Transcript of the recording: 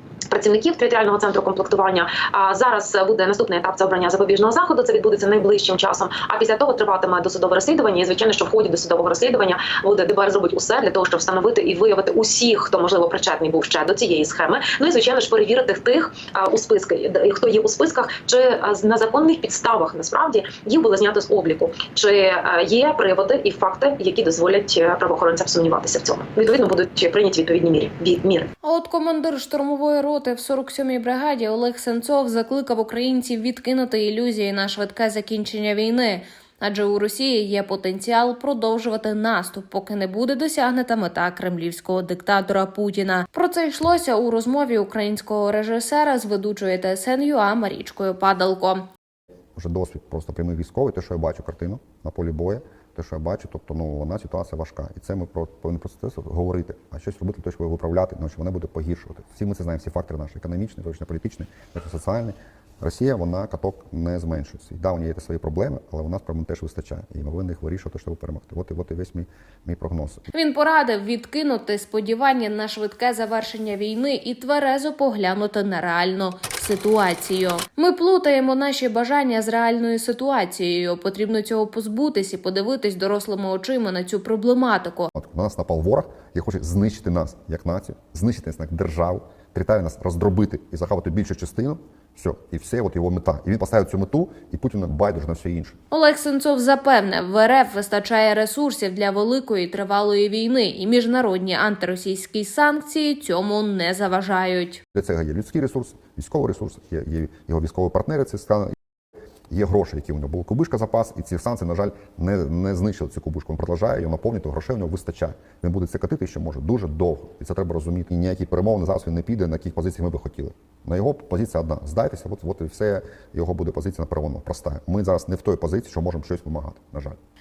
працівників територіального центру комплектування. А зараз буде наступний етап це обрання запобіжного заходу. Це відбудеться найближчим часом. А після того триватиме досудове розслідування. І звичайно, що в ході досудового розслідування буде ДБР зробить усе для того, щоб встановити і виявити усіх, хто можливо причетний був ще до цієї схеми. Ну і звичайно ж перевірити тих у списки, хто є у списках, чи на законних підставах насправді їх було знято з обліку, чи є приводи і факти, які дозволять правоохоронцям сумніватися в цьому. Відповідно будуть прийняті відповідні міри. ві- міри. Командир штурмової роти в 47-й бригаді Олег Сенцов закликав українців відкинути ілюзії на швидке закінчення війни. Адже у Росії є потенціал продовжувати наступ, поки не буде досягнута мета кремлівського диктатора Путіна. Про це йшлося у розмові українського режисера з ведучою ТСН ЮА Марічкою Падалко. вже досвід просто прямий військовий, те, що я бачу картину на полі бою, те, що я бачу, тобто ну вона ситуація важка. І це ми про повинні про це говорити, а щось робити, те, щоб виправляти, ну, що вона буде погіршувати. Всі ми це знаємо, всі фактори наші економічні, точно політичні, соціальні. Росія, вона каток не зменшується. І да, у неї є свої проблеми, але у нас проблем теж вистачає. І ми повинні їх вирішувати, щоб перемогти. От і от і весь мій, мій прогноз. Він порадив відкинути сподівання на швидке завершення війни і тверезо поглянути на реальну ситуацію. Ми плутаємо наші бажання з реальною ситуацією. Потрібно цього позбутися і подивитись дорослими очима на цю проблематику. От на нас напав ворог, який хоче знищити нас як націю, знищити нас як державу, трітає нас роздробити і захавати більшу частину. Все, і все, от його мета. І він поставив цю мету, і Путін байдуже на все інше. Олег Сенцов запевнив, в РФ вистачає ресурсів для великої тривалої війни, і міжнародні антиросійські санкції цьому не заважають. Для цього є людський ресурс, військовий ресурс, є, є його військові партнери. Це. Є гроші, які у нього були кубишка запас, і ці санкції, на жаль, не, не знищили цю кубишку. Він продовжує його наповнювати, грошей у нього вистачає. Він буде це катити ще може дуже довго. І це треба розуміти. І ніякі перемовини зараз він не піде, на яких позиціях ми би хотіли. На його позиція одна. Здайтеся, от, от і все його буде позиція на правому. Проста. Ми зараз не в той позиції, що можемо щось вимагати. На жаль.